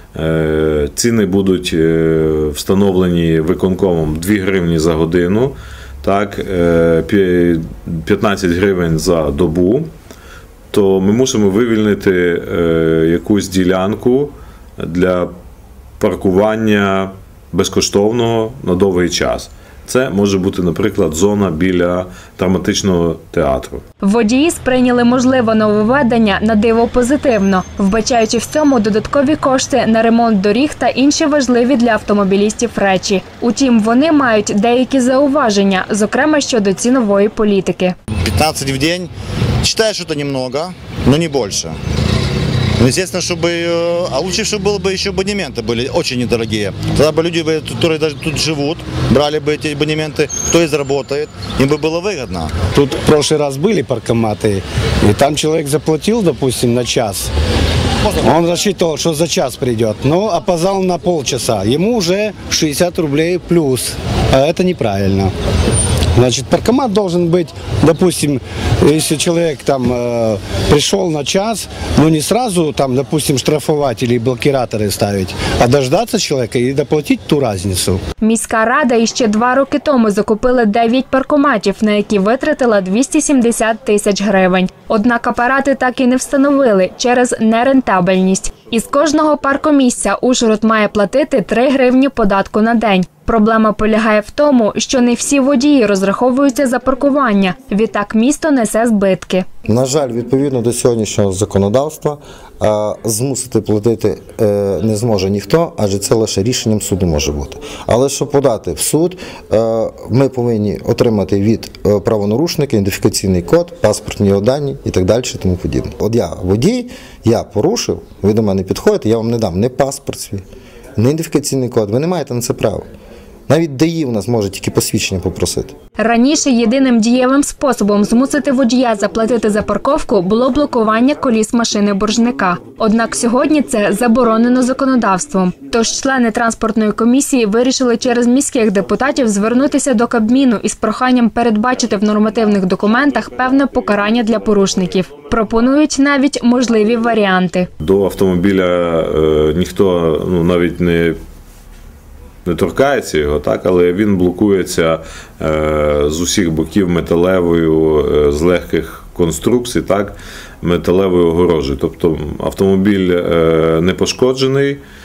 ціни будуть е, встановлені виконкомом 2 гривні за годину, так, е, 15 гривень за добу, то ми мусимо вивільнити е, якусь ділянку для паркування безкоштовного на довгий час. Це може бути, наприклад, зона біля драматичного театру. Водії сприйняли можливе нововведення на диво позитивно, вбачаючи в цьому додаткові кошти на ремонт доріг та інші важливі для автомобілістів речі. Утім, вони мають деякі зауваження, зокрема щодо цінової політики. 15 в день. Считаю, что это немного, но не больше. Ну, Естественно, чтобы, э, а лучше, чтобы было бы еще абонементы были очень недорогие. Тогда бы люди, которые даже тут живут, брали бы эти абонементы, кто из работает, им бы было выгодно. Тут в прошлый раз были паркоматы, и там человек заплатил, допустим, на час. Он рассчитывал, что за час придет, но опоздал на полчаса. Ему уже 60 рублей плюс. А это неправильно. Значит, паркомат должен быть, допустим, если человек там э, пришел на час, ну не сразу там, допустим, штрафовать или блокираторы ставить, а дождаться человека и доплатить ту разницу. Міська рада іще два роки тому закупила 9 паркоматів, на які витратила 270 тисяч гривень. Однак апарати так і не встановили через нерентабельність. Із кожного паркомісця Ужгород має платити 3 гривні податку на день. Проблема полягає в тому, що не всі водії розраховуються за паркування. Відтак місто несе збитки. На жаль, відповідно до сьогоднішнього законодавства е, змусити платити е, не зможе ніхто, адже це лише рішенням суду може бути. Але щоб подати в суд, е, ми повинні отримати від правонарушника ідентифікаційний код, паспортні його дані і так далі. Тому подібне. От я водій, я порушив, ви до мене підходите, я вам не дам ні паспорт свій, ні ідентифікаційний код. Ви не маєте на це права. Навіть ДАІ в нас може тільки посвідчення попросити. Раніше єдиним дієвим способом змусити водія заплатити за парковку було блокування коліс машини боржника. Однак сьогодні це заборонено законодавством. Тож члени транспортної комісії вирішили через міських депутатів звернутися до Кабміну із проханням передбачити в нормативних документах певне покарання для порушників. Пропонують навіть можливі варіанти. До автомобіля е, ніхто ну, навіть не, не торкається його, так, але він блокується е, з усіх боків металевою, е, з легких конструкцій, так, металевою огорожею. Тобто автомобіль е, не пошкоджений,